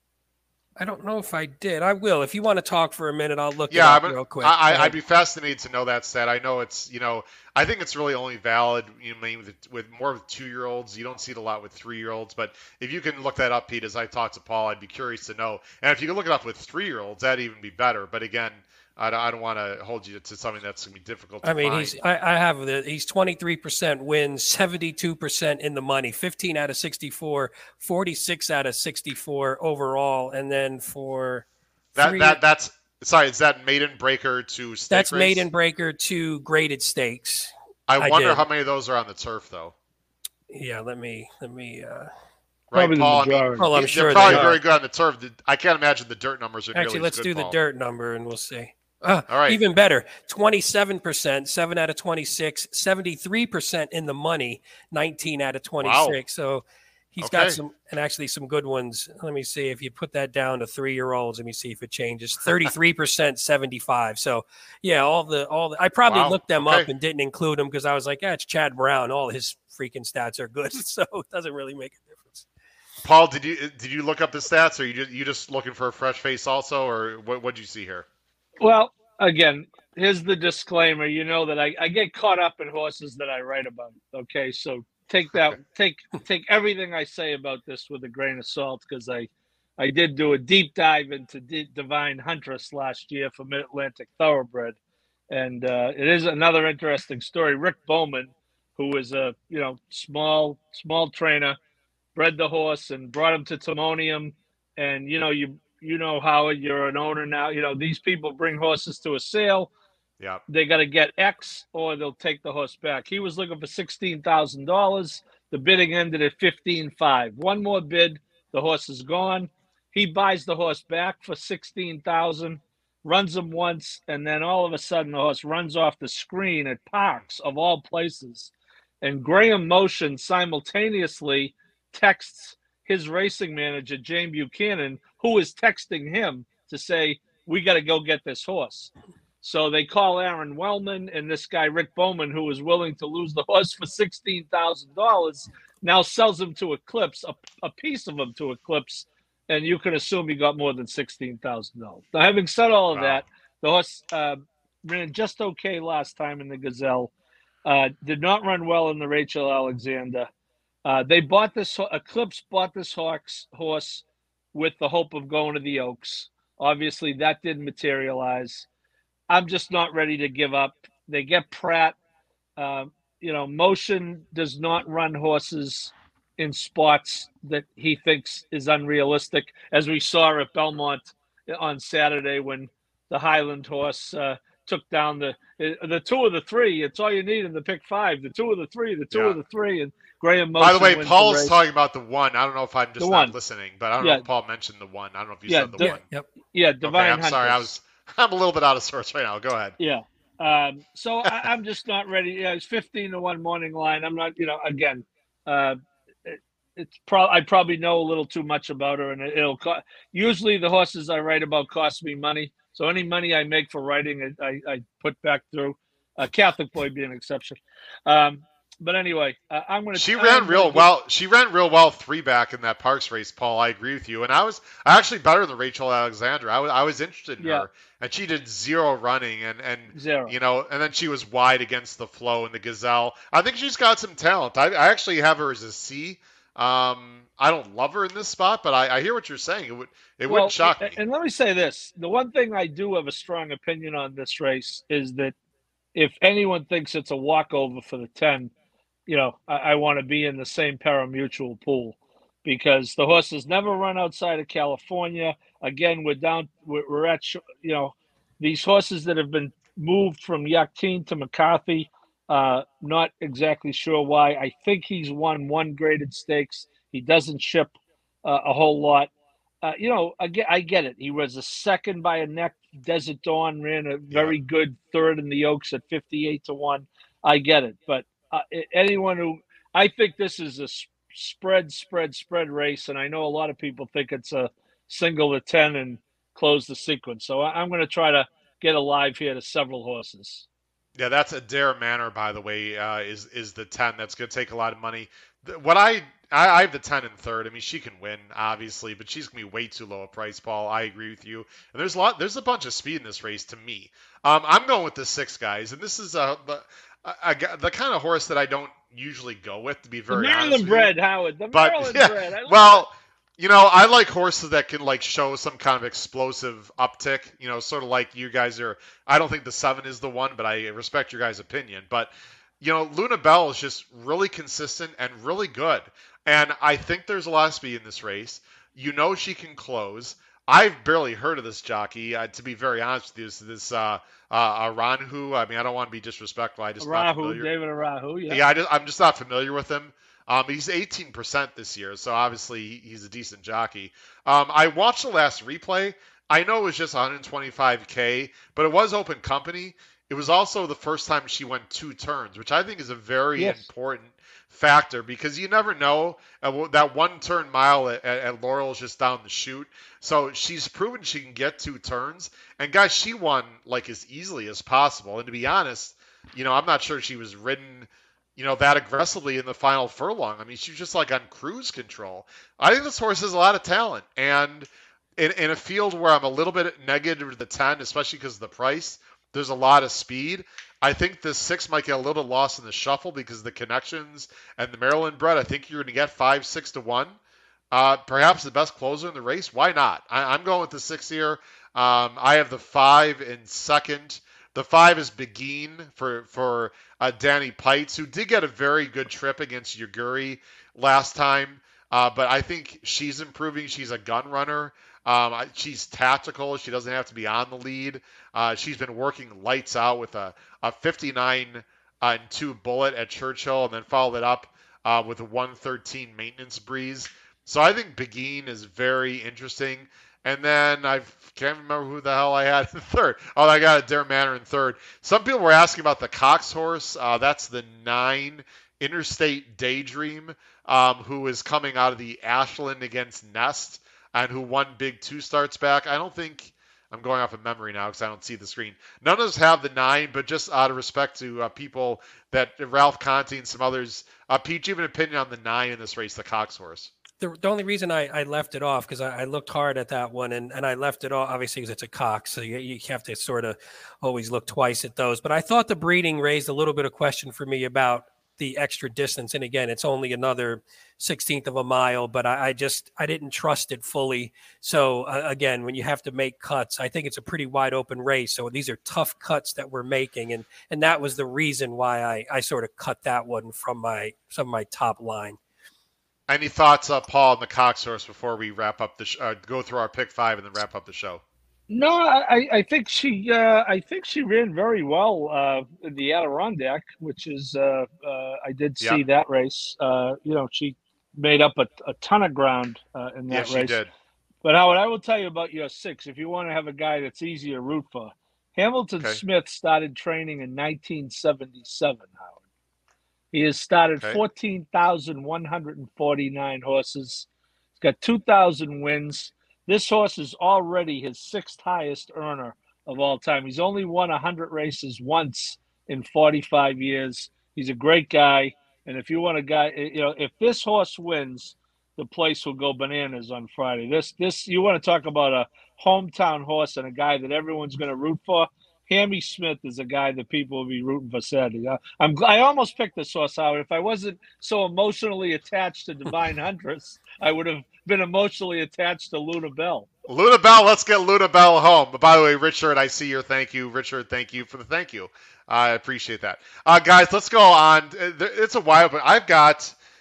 I don't know if I did. I will. If you want to talk for a minute, I'll look yeah, it up real quick. I, would be fascinated to know that stat. I know it's, you know, I think it's really only valid, you know, with, with more with two year olds. You don't see it a lot with three year olds. But if you can look that up, Pete, as I talked to Paul, I'd be curious to know. And if you can look it up with three year olds, that'd even be better. But again, I don't, I don't want to hold you to something that's going to be difficult. I mean, find. he's I, I have the he's twenty three percent wins, seventy two percent in the money, fifteen out of 64, 46 out of sixty four overall, and then for that three, that that's sorry, is that maiden breaker to That's race? maiden breaker to graded stakes. I I wonder did. how many of those are on the turf, though. Yeah, let me let me. Uh, Right, Probably the Paul? I mean, well, I'm they're sure probably they very good on the turf. I can't imagine the dirt numbers are Actually, nearly let's as do good, the dirt number and we'll see. Uh, All right. Even better 27%, 7 out of 26, 73% in the money, 19 out of 26. So he's Okay. got some, and actually some good ones. Let me see if you put that down to three year olds. Let me see if it changes 33%, 75. So yeah, all the, all the, I probably Wow. looked them up and didn't include them because I was like, yeah, it's Chad Brown. All his freaking stats are good. So it doesn't really make a difference. Paul, did you did you look up the stats, or you just, you just looking for a fresh face also, or what what did you see here? Well, again, here's the disclaimer. You know that I, I get caught up in horses that I write about. Okay, so take that take take everything I say about this with a grain of salt because I I did do a deep dive into D- Divine Huntress last year for Mid Atlantic Thoroughbred, and uh, it is another interesting story. Rick Bowman, who was a you know small small trainer, bred the horse and brought him to Timonium, and you know you you know Howard, you're an owner now. You know these people bring horses to a sale. Yeah, They got to get X, or they'll take the horse back. He was looking for sixteen thousand dollars. The bidding ended at fifteen five. One more bid, the horse is gone. He buys the horse back for sixteen thousand, runs him once, and then all of a sudden the horse runs off the screen at Parx of all places. And Graham Motion simultaneously texts his racing manager, James Buchanan, who is texting him to say, We got to go get this horse. So they call Aron Wellman and this guy, Rick Bowman, who was willing to lose the horse for $16,000, now sells him to Eclipse, a, a piece of him to Eclipse. And you can assume he got more than $16,000. Now, having said all of Wow. that, the horse uh, ran just okay last time in the Gazelle. Uh, did not run well in the Rachel Alexandra. Uh, they bought this Eclipse bought this hawks horse with the hope of going to the Oaks. Obviously, that didn't materialize. I'm just not ready to give up. They get Prat. Um, you know, Motion does not run horses in spots that he thinks is unrealistic, as we saw at Belmont on Saturday when the Highland horse uh, took down the the two of the three. It's all you need in the pick five. The two of the three. The two Yeah. of the three. And Graham. Motion By the way, wins Paul's race. talking about the one. I don't know if I'm just The not one. listening, but I don't Yeah. know if Paul mentioned the one. I don't know if you Yeah, said the the- one. Yep. Yeah, Okay, I'm sorry. I was I'm a little bit out of sorts right now. Go ahead. Yeah. Um, so I, I'm just not ready. Yeah, it's 15 to one morning line. I'm not, you know, again, uh, it, it's probably I probably know a little too much about her, and it, it'll cost. Usually, the horses I write about cost me money, so any money I make for writing, I, I, I put back through. A Catholic boy being an exception. Um, but anyway, uh, I'm going to. She ran real well. She ran real well three back in that Parx race, Paul. I agree with you. And I was actually better than Rachel Alexandra. I was I was interested in Yeah. her, and she did zero running, and and Zero. you know, and then she was wide against the flow in the Gazelle. I think she's got some talent. I, I actually have her as a C. Um, I don't love her in this spot, but I, I hear what you're saying. It would it Well, wouldn't shock me. And let me say this: the one thing I do have a strong opinion on this race is that if anyone thinks it's a walkover for the ten, you know, I, I want to be in the same parimutuel pool because the horses never run outside of California. Again, we're down. We're, we're at you know these horses that have been moved from Yakteen to McCarthy. Uh, not exactly sure why. I think he's won one graded stakes. He doesn't ship uh, a whole lot. Uh, you know, I get, I get it. He was a second by a neck. Desert Dawn ran a very good third in the Oaks at 58 to 1. I get it. But uh, anyone who, I think this is a spread, spread, spread race. And I know a lot of people think it's a single to 10 and close the sequence. So I, I'm going to try to get alive here to several horses. Yeah, that's Adare Manor, by the way, uh, is is the ten. That's going to take a lot of money. What I, I I have the ten in third. I mean, she can win, obviously, but she's gonna be way too low a price, Paul. I agree with you. And there's a lot, there's a bunch of speed in this race to me. Um, I'm going with the six guys, and this is a, the, a, a- the kind of horse that I don't usually go with, to be The very honest. Maryland bred, Howard. The But Maryland yeah, bred. Well, you know, I like horses that can like show some kind of explosive uptick. You know, sort of like you guys are. I don't think the seven is the one, but I respect your guys' opinion. But you know, Luna Bell is just really consistent and really good, and I think there's a lot of speed in this race. You know, she can close. I've barely heard of this jockey. Uh, to be very honest with you, this, this uh, uh, Aranhu. I mean, I don't want to be disrespectful. I just Arahu, David Arahu. Yeah, yeah. I just, I'm just not familiar with him. Um, he's 18% this year, so obviously he's a decent jockey. Um, I watched the last replay. I know it was just 125k, but it was open company. It was also the first time she went two turns, which I think is a very yes. important factor because you never know uh, that one turn mile at, at, Laurel is just down the chute. So she's proven she can get two turns, and guys, she won like as easily as possible. And to be honest, you know, I'm not sure she was ridden, you know, that aggressively in the final furlong. I mean, she's just like on cruise control. I think this horse has a lot of talent, and in, in a field where I'm a little bit negative to the 10, especially because of the price, there's a lot of speed. I think the six might get a little bit lost in the shuffle because the connections and the Maryland bred. I think you're going to get five, six to one. Uh, perhaps the best closer in the race. Why not? I, am going with the six here. Um, I have the five in second. The five is Begin for for uh, Danny Peitz, who did get a very good trip against Yuguri last time. Uh, but I think she's improving. She's a gun runner. Um, she's tactical. She doesn't have to be on the lead. Uh, she's been working lights out with a, a 59 and 2 bullet at Churchill and then followed it up uh, with a 113 maintenance breeze. So I think Begin is very interesting. And then I can't remember who the hell I had in third. Oh, I got Adare Manor in third. Some people were asking about the Cox horse. Uh, that's the nine Interstate Daydream, um, who is coming out of the Ashland against Nest and who won big two starts back. I don't think I'm going off of memory now because I don't see the screen. None of us have the nine, but just out of respect to uh, people that Ralph Conti and some others, uh, Pete, you have an opinion on the nine in this race, the Cox horse? The, the only reason I, I left it off because I, I, looked hard at that one and, and I left it off obviously because it's a Cox so you, you have to sort of always look twice at those. But I thought the breeding raised a little bit of question for me about the extra distance. And again, it's only another 16th of a mile, but I, I just I didn't trust it fully. So uh, again, when you have to make cuts, I think it's a pretty wide open race. So these are tough cuts that we're making, and and that was the reason why I I sort of cut that one from my of my top line. Any thoughts, uh, Paul, on the Cox horse before we wrap up the sh- uh, go through our pick five and then wrap up the show? No, I, I think she uh, I think she ran very well uh, in the Adirondack, which is uh, uh I did see yeah. that race. Uh, you know, she made up a, a ton of ground uh, in that yeah, race. did. But Howard, I will tell you about your six. If you want to have a guy that's easy to root for, Hamilton okay. Smith started training in 1977. Howard, he has started okay. 14,149 horses. He's got 2,000 wins. This horse is already his sixth highest earner of all time. He's only won 100 races once in 45 years. He's a great guy. And if you want a guy, eh, you know, if this horse wins, the place will go bananas on Friday. This, this, you want to talk about a hometown horse and a guy that everyone's going to root for. Hammy Smith is a guy that people will be rooting for Saturday. I'm I almost picked the horse out. If I wasn't so emotionally attached to Divine Huntress, I would have been emotionally attached to Luna Bell. Luna Bell, let's get Luna Bell home. By the way, Richard, I see your thank you. Richard, thank you for the thank you. I appreciate that. Uh, guys, let's go on. It's a while, but I've got,